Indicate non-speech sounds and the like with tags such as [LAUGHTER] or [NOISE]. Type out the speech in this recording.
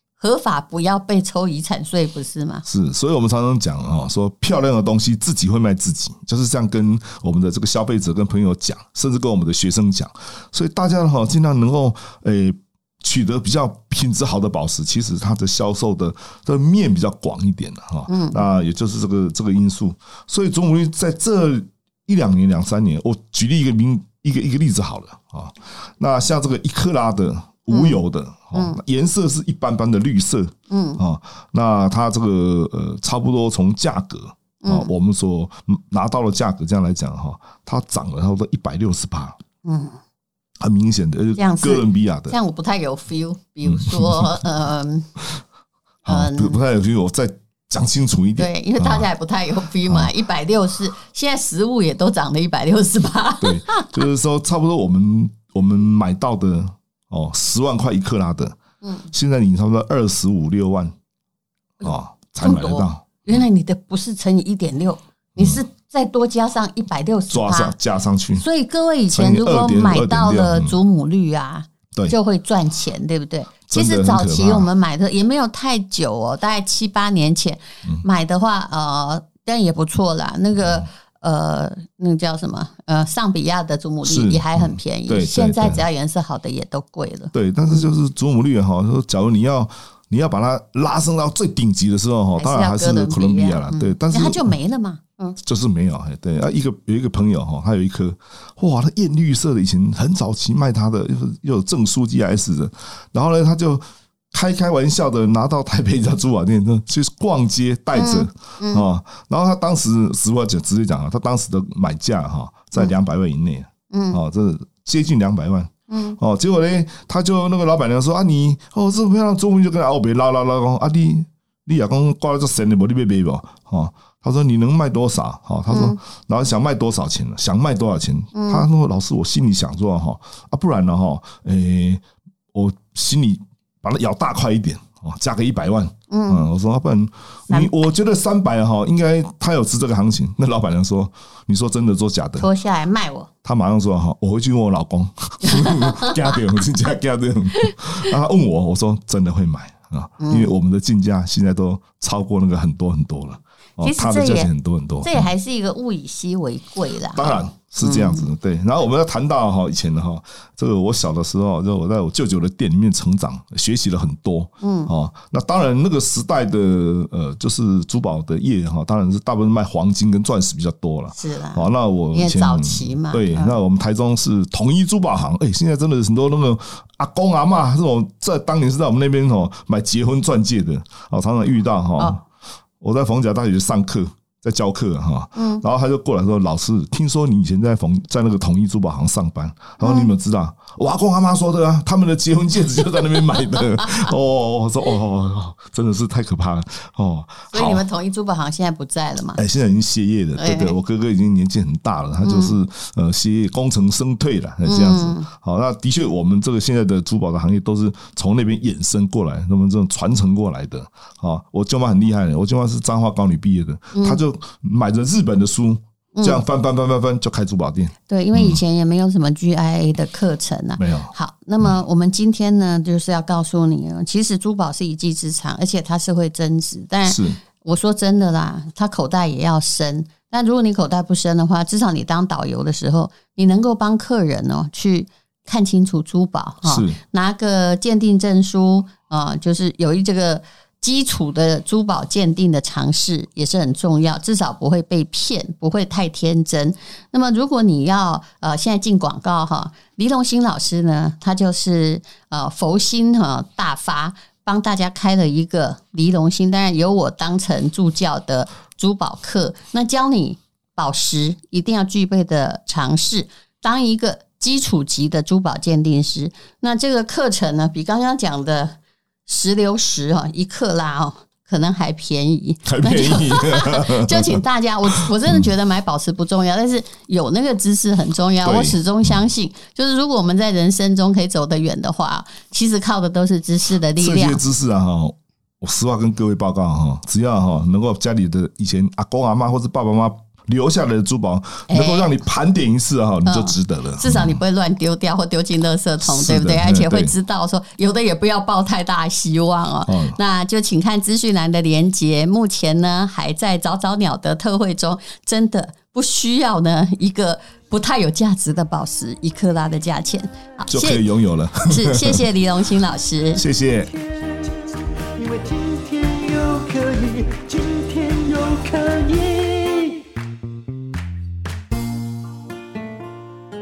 合法，不要被抽遗产税，不是吗？是，所以我们常常讲哦，说漂亮的东西自己会卖自己，就是这样跟我们的这个消费者、跟朋友讲，甚至跟我们的学生讲。所以大家哈，尽量能够诶取得比较品质好的宝石，其实它的销售的的面比较广一点的哈。嗯，那也就是这个这个因素。所以中国在这一两年、两三年，我举例一个名一个一个例子好了啊。那像这个一克拉的无油的，哦颜色是一般般的绿色，嗯啊，那它这个呃，差不多从价格啊嗯，我们所拿到的价格这样来讲哈，它涨了差不多一百六十八，嗯，很明显的，而这样且是哥伦比亚的这，样我不太有 feel。比如说，嗯，啊，不不太有趣，我再讲清楚一点。对，因为大啊家也不太有 feel 嘛，一百六十，现在食物也都涨了一百六十八。 [LAUGHS] 对，就是说差不多我们我们买到的哦，十万块一克拉的，嗯，现在你差不多二十五六万啊才这买么得多到，原来你的不是乘以一点六，你是再多加上一百六十嗯抓上八。加上去，所以各位以前如果乘以2.6买到了祖母绿啊，嗯对，就会赚钱，对不对？其真的实早很可期怕我们买的也没有太久哦，大概七八年前嗯买的话，呃，但也不错啦。那个呃，那个叫什么？呃，上比亚的祖母是绿也还很便嗯对宜，对现在对只要颜色好的也都贵了。对，但是就是祖母绿哈，说假如你要你要把它拉升到最顶级的时候哦哈，当然还是要哥哥伦伦比比亚啦嗯，对，但是它就没了嘛。嗯，就是没有，哎对啊，一个有一个朋友哈，他有一颗哇，他艳绿色的，以前很早期卖他的，又是又有证书 GS 的，然后呢，他就开开玩笑的拿到台北一家珠宝店去逛街带着嗯啊，然后他当时实话讲直接讲啊，他当时的买价哈在两百万以内，嗯哦，这接近两百万，嗯，哦，结果呢，他就那个老板娘说啊你，哦这么漂亮，中文就跟他哦别拉拉拉讲啊你你也讲挂了这神的，无你别别不哦。他说：“你能卖多少？”哦，他说，然后想卖多少钱呢？想卖多少钱？他说：“老师，我心里想哦说哈，啊，不然呢哈，诶，我心里把它咬大块一点哦，价格一百万，嗯，我说、啊、不然你我觉得三百哈，应该他有值这个行情。那老板娘说，你说真的做假的？脱下来卖我，他马上说哈，我回去问我老公， [LAUGHS] 加点，进价加点。 [LAUGHS] 然后他问我，我说真的会买啊，因为我们的进价现在都超过那个很多很多了，哦其，实他的这价也钱很多很多，嗯这也还是一个物以稀为贵啦。哦当然是这样子嗯的，对。然后我们要谈到哈以前的哈，这个我小的时候，就我在我舅舅的店里面成长，学习了很多，嗯，哦，那当然那个时代的呃，就是珠宝的业哈，当然是大部分卖黄金跟钻石比较多了。是啦，哦，那我以因为前啊早期嘛对，嗯那我们台中是统一珠宝行，哎，现在真的很多那个阿公阿嬷这种，在当年是在我们那边哦买结婚钻戒的，哦，常常遇到哦哈。我在逢甲大学上课，在教课哈，嗯，然后他就过来说，老师，听说你以前在逢在那个统一珠宝行上班，然后你有没有知道？嗯我阿公阿妈说的啊，他们的结婚戒指就在那边买 [LAUGHS] 的。哦，我说哦哦，哦真的是太可怕了哦。所以你好们统一珠宝行现在不在了嘛？哎，现在已经歇业了，哎嗯对对，我哥哥已经年纪很大了，他就是呃歇业，功成身退了，那哎这样子。好，那的确，我们这个现在的珠宝的行业都是从那边衍生过来，那么这种传承过来的。好，我舅妈很厉害的，我舅妈是彰化高女毕业的，嗯她就买着日本的书，这样翻翻翻翻翻就开珠宝店，对，因为嗯以前也没有什么 GIA 的课程啊。没有。好，那嗯么我们今天呢，就是要告诉你，其实珠宝是一技之长，而且它是会增值。但是我说真的啦，它口袋也要深。但如果你口袋不深的话，至少你当导游的时候，你能够帮客人哦去看清楚珠宝哈、是拿个鉴定证书啊、呃就是有一这个基础的珠宝鉴定的常识也是很重要，至少不会被骗，不会太天真。那么如果你要呃现在进广告哈，黎龙兴老师呢，他就是呃佛心哈、大发。帮大家开了一个黎龙兴，当然由我当成助教的珠宝课，那教你宝石一定要具备的常识，当一个基础级的珠宝鉴定师。那这个课程呢，比刚刚讲的石榴石哈一克拉哦，可能还便 [LAUGHS] 宜，很便宜。 [LAUGHS] 就请大家，我我真的觉得买宝石不重要，但是有那个知识很重要。对我始终相信，就是如果我们在人生中可以走得远的话，其实靠的都是知识的力这量些。知识啊，哈，我实话跟各位报告哈，只要哈能够家里的以前阿公阿妈或是爸爸妈妈留下来的珠宝，哎嗯能够让你盘点一次啊哈，你就值得了。至少你不会乱丢掉或丢进垃圾桶，是的对不对？嗯而且会对知道说，有的也不要抱太大希望哦。嗯那就请看资讯栏的连接。目前呢，还在早早鸟的特惠中，真的不需要呢一个不太有价值的宝石一克拉的价钱。好，就谢可以拥有了。 [LAUGHS] 是谢谢李荣兴老师，谢谢。因为今天又可以，今天又可以。